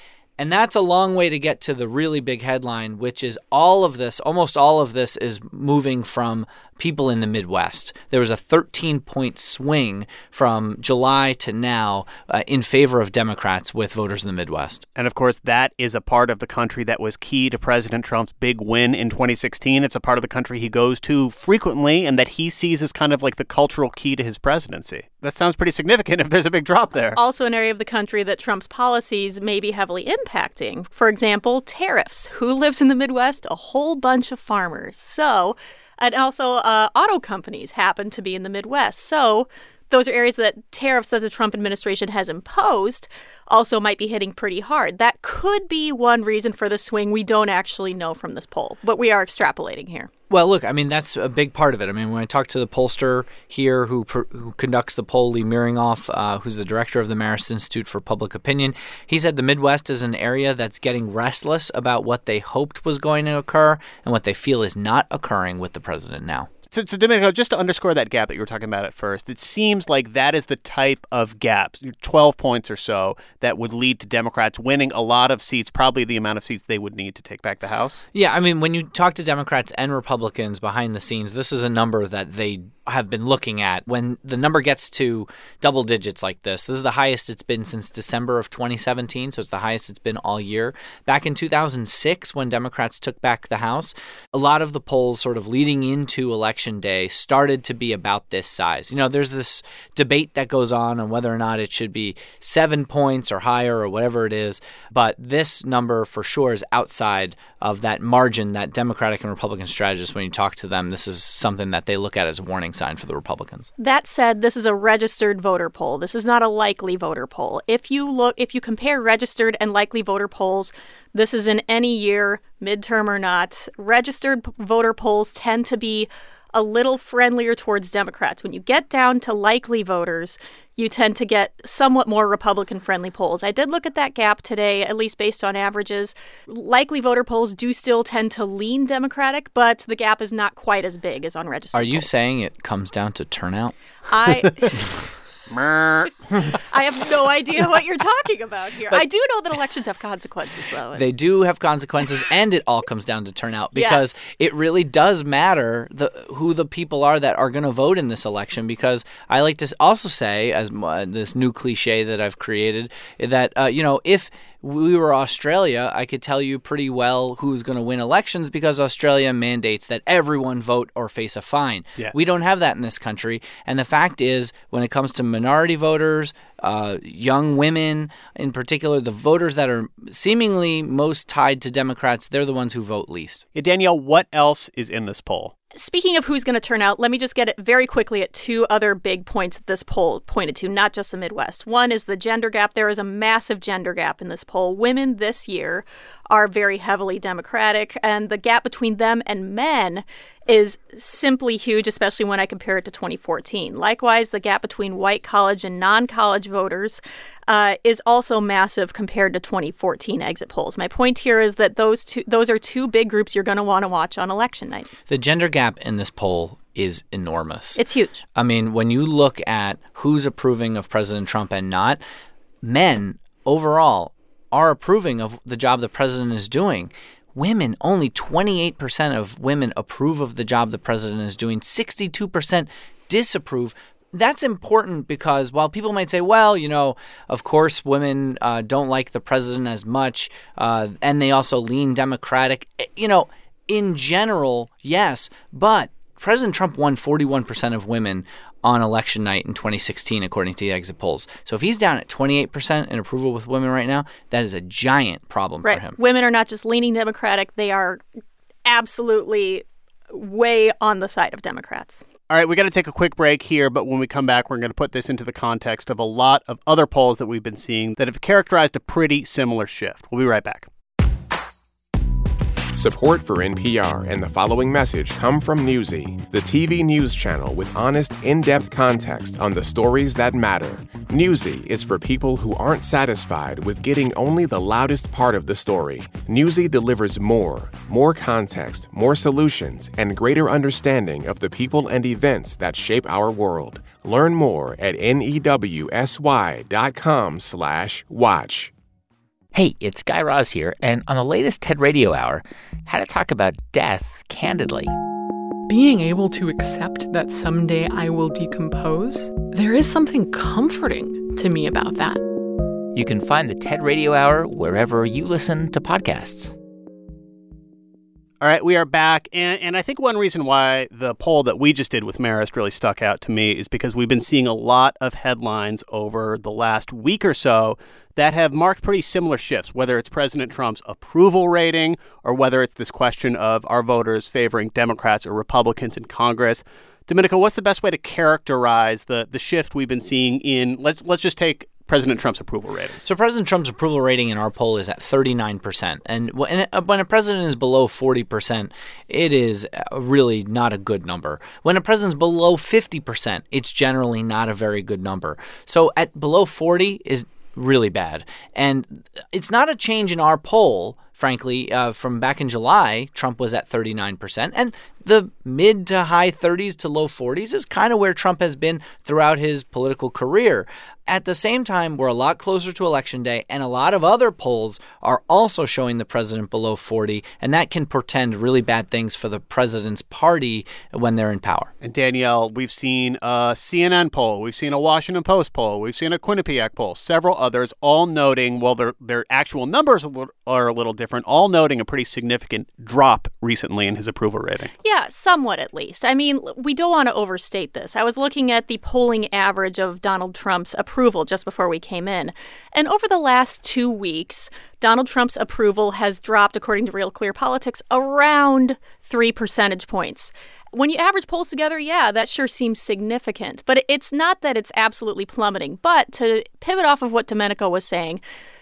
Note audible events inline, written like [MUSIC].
And that's a long way to get to the really big headline, which is all of this, almost all of this is moving from people in the Midwest. There was a 13 point swing from July to now uh, in favor of Democrats with voters in the Midwest. And of course, that is a part of the country that was key to President Trump's big win in 2016. It's a part of the country he goes to frequently and that he sees as kind of like the cultural key to his presidency. That sounds pretty significant [LAUGHS] if there's a big drop there. Also, an area of the country that Trump's policies may be heavily impacting. For example, tariffs. Who lives in the Midwest? A whole bunch of farmers. So, and also, uh, auto companies happen to be in the Midwest. So, those are areas that tariffs that the Trump administration has imposed also might be hitting pretty hard. That could be one reason for the swing. We don't actually know from this poll, but we are extrapolating here. Well, look, I mean that's a big part of it. I mean, when I talked to the pollster here who who conducts the poll, Lee Miringoff, uh, who's the director of the Marist Institute for Public Opinion, he said the Midwest is an area that's getting restless about what they hoped was going to occur and what they feel is not occurring with the president now. So, Domenico, just to underscore that gap that you were talking about at first, it seems like that is the type of gaps, 12 points or so, that would lead to Democrats winning a lot of seats, probably the amount of seats they would need to take back the House. Yeah, I mean, when you talk to Democrats and Republicans behind the scenes, this is a number that they have been looking at. When the number gets to double digits like this, this is the highest it's been since December of 2017, so it's the highest it's been all year. Back in 2006, when Democrats took back the House, a lot of the polls sort of leading into election day started to be about this size. You know, there's this debate that goes on on whether or not it should be seven points or higher or whatever it is, but this number for sure is outside of that margin that Democratic and Republican strategists, when you talk to them, this is something that they look at as warning sign for the Republicans. That said, this is a registered voter poll. This is not a likely voter poll. If you look if you compare registered and likely voter polls, this is in any year, midterm or not. Registered voter polls tend to be a little friendlier towards Democrats. When you get down to likely voters, you tend to get somewhat more Republican friendly polls. I did look at that gap today, at least based on averages. Likely voter polls do still tend to lean Democratic, but the gap is not quite as big as on registered. Are you polls. saying it comes down to turnout? I. [LAUGHS] I have no idea what you're talking about here. But I do know that elections have consequences, though. They do have consequences, and it all comes down to turnout because yes. it really does matter the who the people are that are going to vote in this election. Because I like to also say, as uh, this new cliche that I've created, that uh, you know if we were Australia, I could tell you pretty well who's going to win elections because Australia mandates that everyone vote or face a fine. Yeah. We don't have that in this country. And the fact is, when it comes to minority voters, uh, young women in particular, the voters that are seemingly most tied to Democrats, they're the ones who vote least. Yeah, Danielle, what else is in this poll? Speaking of who's going to turn out, let me just get it very quickly at two other big points that this poll pointed to, not just the Midwest. One is the gender gap. There is a massive gender gap in this poll. Women this year are very heavily Democratic, and the gap between them and men is simply huge, especially when I compare it to 2014. Likewise, the gap between white college and non college voters uh, is also massive compared to 2014 exit polls. My point here is that those two those are two big groups you're going to want to watch on election night. The gender gap in this poll is enormous. It's huge. I mean, when you look at who's approving of President Trump and not, men overall are approving of the job the president is doing women, only 28% of women approve of the job the president is doing, 62% disapprove. That's important because while people might say, well, you know, of course, women uh, don't like the president as much, uh, and they also lean Democratic, eh, you know, in general, yes, but President Trump won 41% of women on election night in 2016, according to the exit polls. So if he's down at 28% in approval with women right now, that is a giant problem right. for him. Women are not just leaning Democratic, they are absolutely way on the side of Democrats. All right, we got to take a quick break here, but when we come back, we're going to put this into the context of a lot of other polls that we've been seeing that have characterized a pretty similar shift. We'll be right back. Support for NPR and the following message come from Newsy, the TV news channel with honest, in depth context on the stories that matter. Newsy is for people who aren't satisfied with getting only the loudest part of the story. Newsy delivers more, more context, more solutions, and greater understanding of the people and events that shape our world. Learn more at newsy.com/watch. Hey, it's Guy Raz here, and on the latest TED Radio Hour, how to talk about death candidly. Being able to accept that someday I will decompose, there is something comforting to me about that. You can find the TED Radio Hour wherever you listen to podcasts. All right, we are back. And, and I think one reason why the poll that we just did with Marist really stuck out to me is because we've been seeing a lot of headlines over the last week or so that have marked pretty similar shifts, whether it's President Trump's approval rating or whether it's this question of our voters favoring Democrats or Republicans in Congress. Domenico, what's the best way to characterize the the shift we've been seeing in let's let's just take President Trump's approval rating. So President Trump's approval rating in our poll is at 39%. And when a president is below 40%, it is really not a good number. When a president's below 50%, it's generally not a very good number. So at below 40 is really bad. And it's not a change in our poll, frankly. Uh, from back in July, Trump was at 39%. And the mid to high 30s to low 40s is kind of where Trump has been throughout his political career. At the same time, we're a lot closer to election day, and a lot of other polls are also showing the president below 40, and that can portend really bad things for the president's party when they're in power. And Danielle, we've seen a CNN poll, we've seen a Washington Post poll, we've seen a Quinnipiac poll, several others, all noting, well, their their actual numbers are a little different, all noting a pretty significant drop recently in his approval rating. Yeah, somewhat at least. I mean, we don't want to overstate this. I was looking at the polling average of Donald Trump's approval approval just before we came in. And over the last two weeks, Donald Trump's approval has dropped, according to Real Clear Politics, around three percentage points. When you average polls together, yeah, that sure seems significant. But it's not that it's absolutely plummeting. But to pivot off of what Domenico was saying,